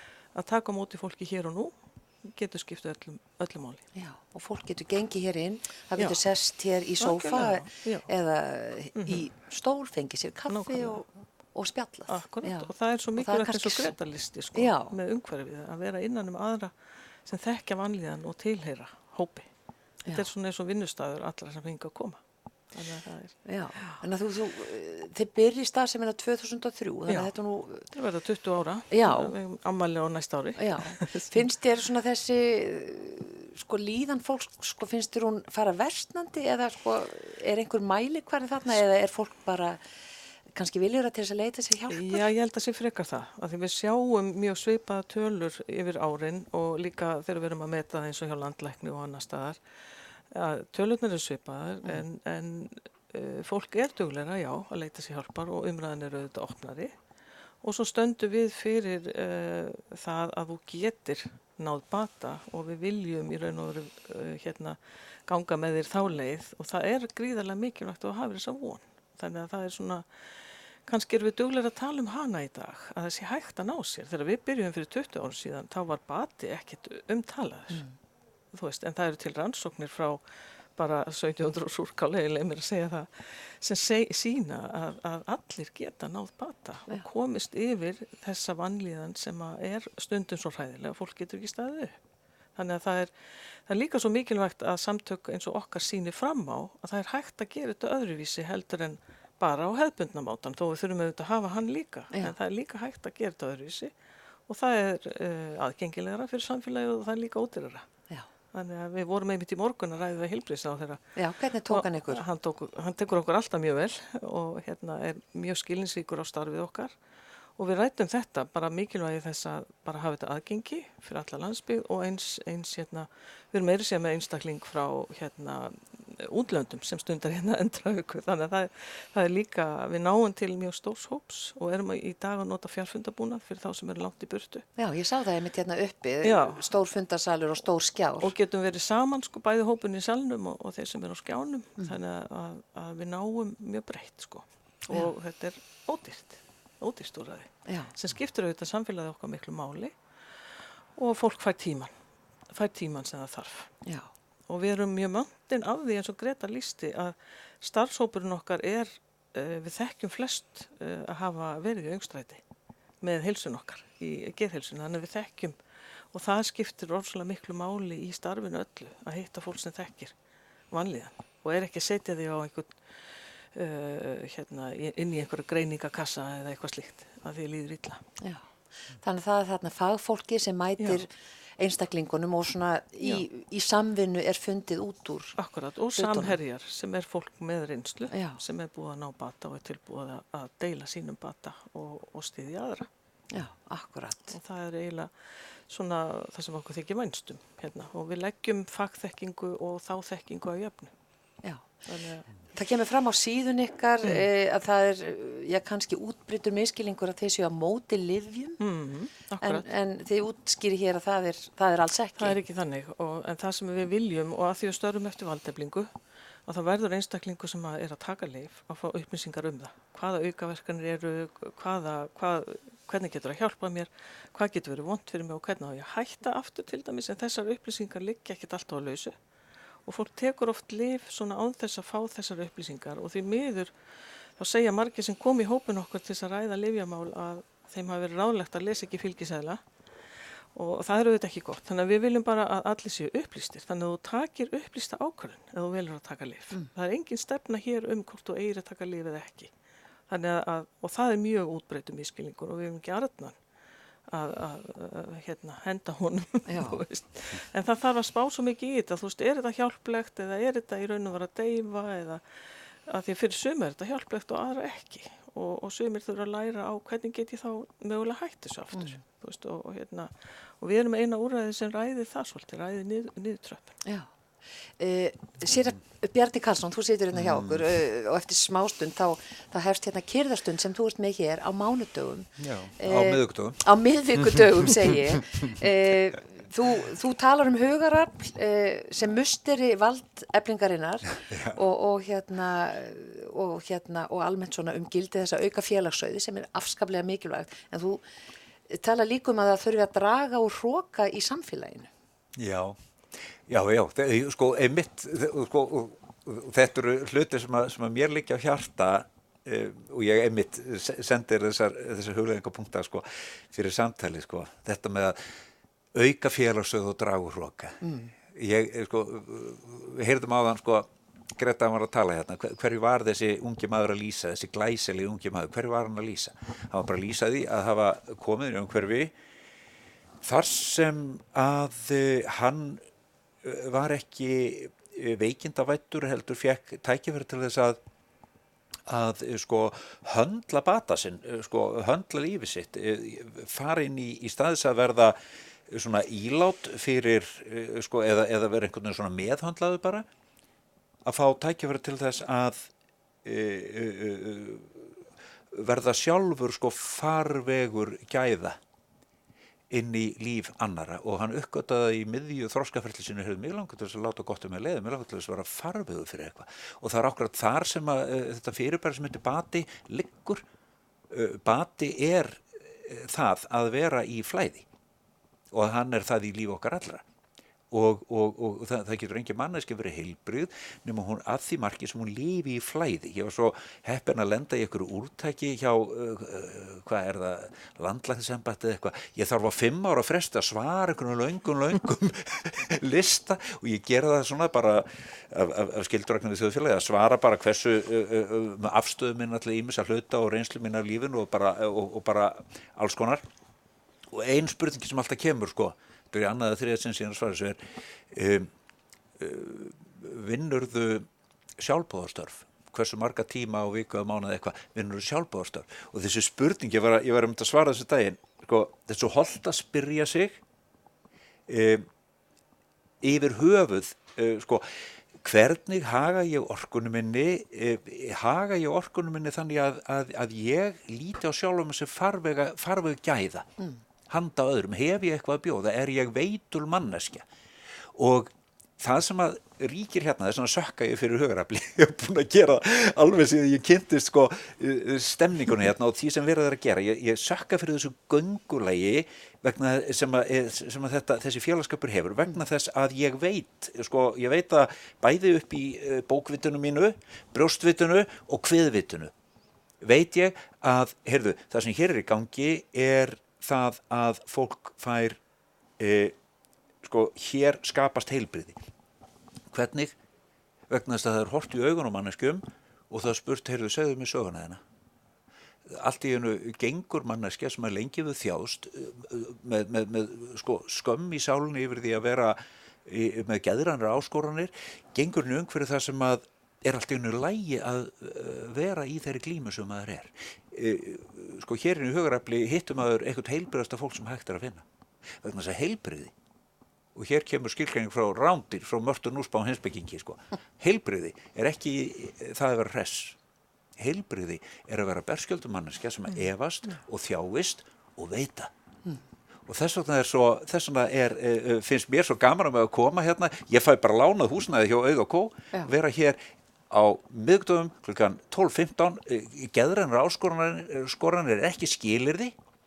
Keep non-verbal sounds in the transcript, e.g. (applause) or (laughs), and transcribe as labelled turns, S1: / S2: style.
S1: að taka móti fólki hér og nú getur skipta öllum, öllum máli.
S2: Já, og fólk getur gengið hér inn, það getur sest hér í sófa eða mm -hmm. í stól, fengið sér kaffi og, og spjallað.
S1: Akkurat, og það er svo mikilvægt eins og gretalisti sko, já. með umhverfið, að vera innan um aðra sem þekkja vanlíðan og tilheyra hópi. Þetta er svona eins og vinnustæður allra sem fengi að koma.
S2: Þannig að það er. Já, en að þú, þú þið byrjið starfseminna 2003, þannig að þetta nú...
S1: Það verða 20 ára, já. ammali á næst ári.
S2: Já, (laughs) finnst þér svona þessi, sko líðan fólk, sko finnst þér hún fara vestnandi eða sko er einhver mæli hverju þarna eða er fólk bara kannski viljur að til þess að leita sér hjálpar?
S1: Já, ég held að sé frekar það, að því við sjáum mjög sveipaða tölur yfir árin og líka þegar við erum að meta það eins og hjá landlækni og annar staðar tölurnar er svipaðar mm. en, en uh, fólk er dugleira, já, að leita sér hjálpar og umræðin eru auðvitað opnari og svo stöndu við fyrir uh, það að þú getur náð bata og við viljum í raun og veru uh, hérna ganga með þér þá leið og það er gríðarlega mikilvægt að hafa þess að von. Þannig að það er svona, kannski er við dugleira að tala um hana í dag, að það sé hægt að ná sér. Þegar við byrjum fyrir 20 árum síðan, þá var bati ekkert umtalaður. Mm þú veist, en það eru til rannsóknir frá bara 1700 súrkáli, ég leið mér að segja það, sem seg, sína að, að allir geta náð bata Já. og komist yfir þessa vanlíðan sem er stundum svo hræðilega, fólk getur ekki staðið upp. Þannig að það er, það er líka svo mikilvægt að samtök eins og okkar síni fram á að það er hægt að gera þetta öðruvísi heldur en bara á hefðbundnamátan, þó við þurfum auðvitað að hafa hann líka, Já. en það er líka hægt að gera þetta öðruvísi og það er uh, aðgengilegra fyrir samfélagi og það er líka ódyrara. Þannig að við vorum einmitt í morgun að ræða heilbrís á þeirra.
S2: Já, hvernig tók hann ykkur?
S1: Hann, tók, hann tekur okkur alltaf mjög vel og hérna er mjög skilinsvíkur á starfið okkar og við rættum þetta bara mikilvægi þess að bara hafa þetta aðgengi fyrir alla landsbygg og eins, eins hérna, við erum meiri sér með einstakling frá hérna útlöndum sem stundar hérna (laughs) endrauku þannig að það, það er líka, við náum til mjög stórs hóps og erum í dag að nota fjárfundabúnað fyrir þá sem eru langt í burtu.
S2: Já, ég sá það einmitt hérna uppi, Já. stór fundarsalur og stór skjár.
S1: Og getum verið saman sko bæði hópun í salnum og, og þeir sem eru á skjánum mm. þannig að, að við náum mjög breytt sko og Já. þetta er ódýrt, ódýrt úr aði sem skiptur auðvitað samfélagið okkar miklu máli og fólk fær tíman, fær tíman sem það þarf. Já. Og við erum mjög möndin af því eins og Greta lísti að starfsópurinn okkar er, uh, við þekkjum flest uh, að hafa verið í aungstræti með hilsun okkar í geðhilsun, þannig að við þekkjum og það skiptir orðslega miklu máli í starfinu öllu að hitta fólk sem þekkir vanlíðan og er ekki að setja því á einhvern uh, hérna, inn í einhverja greiningakassa eða eitthvað slíkt að því líður illa.
S2: Já, þannig að það er þarna fagfólki sem mætir Já. einstaklingunum og svona í, í samvinnu er fundið út úr
S1: Akkurat, og hlutunum. samherjar sem er fólk með reynslu Já. sem er búið að ná bata og er tilbúið að deila sínum bata og, og stiði aðra.
S2: Já, akkurat.
S1: Og það er eiginlega svona það sem okkur þykir vænstum hérna. Og við leggjum fagþekkingu og þáþekkingu á jöfnu.
S2: Já, Þannig að Það kemur fram á síðun ykkar mm. e, að það er, já kannski útbryttur miskilingur að þeir séu að móti livjum mm, en, en þið útskýri hér að það er, það er alls ekki.
S1: Það er ekki þannig og, en það sem við viljum og að því að störum eftir valdeflingu að það verður einstaklingu sem að er að taka liv að fá upplýsingar um það. Hvaða aukaverkanir eru, hvaða, hvað, hvernig getur að hjálpa mér, hvað getur verið vond fyrir mig og hvernig á ég að hætta aftur til dæmis en þessar upplýsingar liggja ekkert alltaf að lausu og fólk tekur oft lif svona án þess að fá þessar upplýsingar og því miður þá segja margir sem kom í hópin okkur til þess að ræða lifjamál að þeim hafi verið ráðlegt að lesa ekki fylgisæla og það eru auðvitað ekki gott. Þannig að við viljum bara að allir séu upplýstir. Þannig að þú takir upplýsta ákvörðun eða þú velur að taka lif. Mm. Það er engin stefna hér um hvort þú eigir að taka lif eða ekki. Að, og það er mjög útbreytum í skilningur og við hefum ekki aðrætnan að, að, að hérna, henda honum. (laughs) en það þarf að spá svo mikið í þetta. Þú veist, er þetta hjálplegt eða er þetta í raun og vera að deyfa eða að því fyrir suma er þetta hjálplegt og aðra ekki og, og sumir þurfa að læra á hvernig get ég þá mögulega hægt þessu aftur mm. veist, og, og, hérna, og við erum eina úræði sem ræði það svolítið, ræði nið, niðurtröppin
S2: Já uh, Sér að Bjarni Karlsson, þú situr hérna hjá mm. okkur uh, og eftir smástund þá, þá hefst hérna kyrðastund sem þú ert með hér á mánudögum.
S3: Já, á miðvíkudögum
S2: Á miðvíkudögum segi ég. (laughs) Þú, þú talar um hugarafl eh, sem musteri vald eflingarinnar (laughs) og, og, hérna, og, hérna, og almennt svona um gildi þess að auka félagsauði sem er afskaplega mikilvægt. En þú tala líka um að það þurfi að draga og hróka í samfélaginu.
S3: Já, já, já, sko, einmitt, sko, þetta eru hluti sem að, sem að mér líka á hjarta Uh, og ég einmitt sendir þessar, þessar hugleðingapunktar sko, fyrir samtali sko. þetta með að auka félagsöð og dragurloka mm. ég, eh, sko, við heyrðum á þann sko, Greta var að tala hérna hverju var þessi ungi maður að lýsa þessi glæseli ungi maður, hverju var hann að lýsa hann var bara að lýsa því að hafa komið í umhverfi þar sem að uh, hann var ekki veikindavættur heldur fekk tækifæri til þess að að sko höndla bata sinn, sko höndla lífi sitt fara inn í, í staðis að verða svona ílát fyrir eh, sko, eða, eða vera einhvern veginn svona meðhandlaðu bara að fá tækjafæri til þess að e, e, e, verða sjálfur sko farvegur gæða inn í líf annara og hann uppgöttaði í miðju þróskaferðli sinu hefur mjög langt til þess að láta gott um að leiða, mjög langt til þess að vera farvegur fyrir eitthvað. Og það er ákveðat þar sem að þetta fyrirbæri sem heitir bati liggur. Bati er það að vera í flæði. Og hann er það í líf okkar allra og, og, og það, það getur engin manneski verið heilbrið nema hún að því marki sem hún lifi í flæði. Ég var svo heppin að lenda í einhverju úrtæki hjá uh, uh, hvað er það, landlæðisembættið eitthvað. Ég þarf á fimm ára fresta að svara einhvern laungum, laungum lista og ég gera það svona bara af, af, af skildurögnum í þjóðfélagi að svara bara hversu uh, uh, uh afstöðu minn allir ímis að hluta og reynslu minn af lífinu og bara, og bara alls konar. Og einn spurningi sem alltaf kemur sko, þetta er í annaða þriðasinn síðan að svara þessu er um, um, vinnurðu sjálfbóðarstörf hversu marga tíma á viku að mánuða eitthvað vinnurðu sjálfbóðarstörf og þessi spurningi, ég var að, ég var um að svara þessu daginn sko, þessu hold að spyrja sig um, yfir höfuð um, sko hvernig haga ég orkunum minni haga ég orkunum minni þannig að, að, að ég líti á sjálfum þessi farvega, farvega gæða? Mm handa öðrum, hef ég eitthvað að bjóða, er ég veitul manneskja? Og það sem að ríkir hérna, þess að sökka ég fyrir hugarafli, (laughs) ég hef búin að gera alveg síðan ég kynntist sko stemningunni hérna og því sem verður að gera. Ég, ég sökka fyrir þessu göngulegi vegna sem að, sem að þetta, þessi félagskapur hefur, vegna þess að ég veit, sko, ég veit að bæði upp í eh, bókvitunu mínu brjóstvitunu og kviðvitunu veit ég að, heyrðu, það sem hér er í gangi er það að fólk fær e, sko, hér skapast heilbriði hvernig? Vegna þess að það er hort í augunum manneskjum og það spurt, heyrðu, segðu mig söguna þeina allt í hennu gengur manneskja sem er lengi við þjást e, með, með, með sko, skömm í sálunni yfir því að vera í, með geðrannar áskoranir gengur njöng fyrir það sem að er allt í hennu lægi að e, vera í þeirri glímu sem maður er. Eh, sko hérinu í hugarafli hittum aður eitthvað heilbriðasta fólk sem hægt er að finna. Vegna þess að heilbriði og hér kemur skilkæning frá rándir frá mörtur núsbá hinsbyggingi sko. heilbriði er ekki það að vera hress. Heilbriði er að vera berskjöldumanniska sem að mm. evast og þjáist og veita. Mm. og þess vegna er svo þess vegna er, eh, finnst mér svo gaman að koma hérna, ég fæ bara lánað húsnaði hjá auð og kó, vera hér á miðgdöfum klukkan 12.15 geðrannar áskoranir er ekki skilirði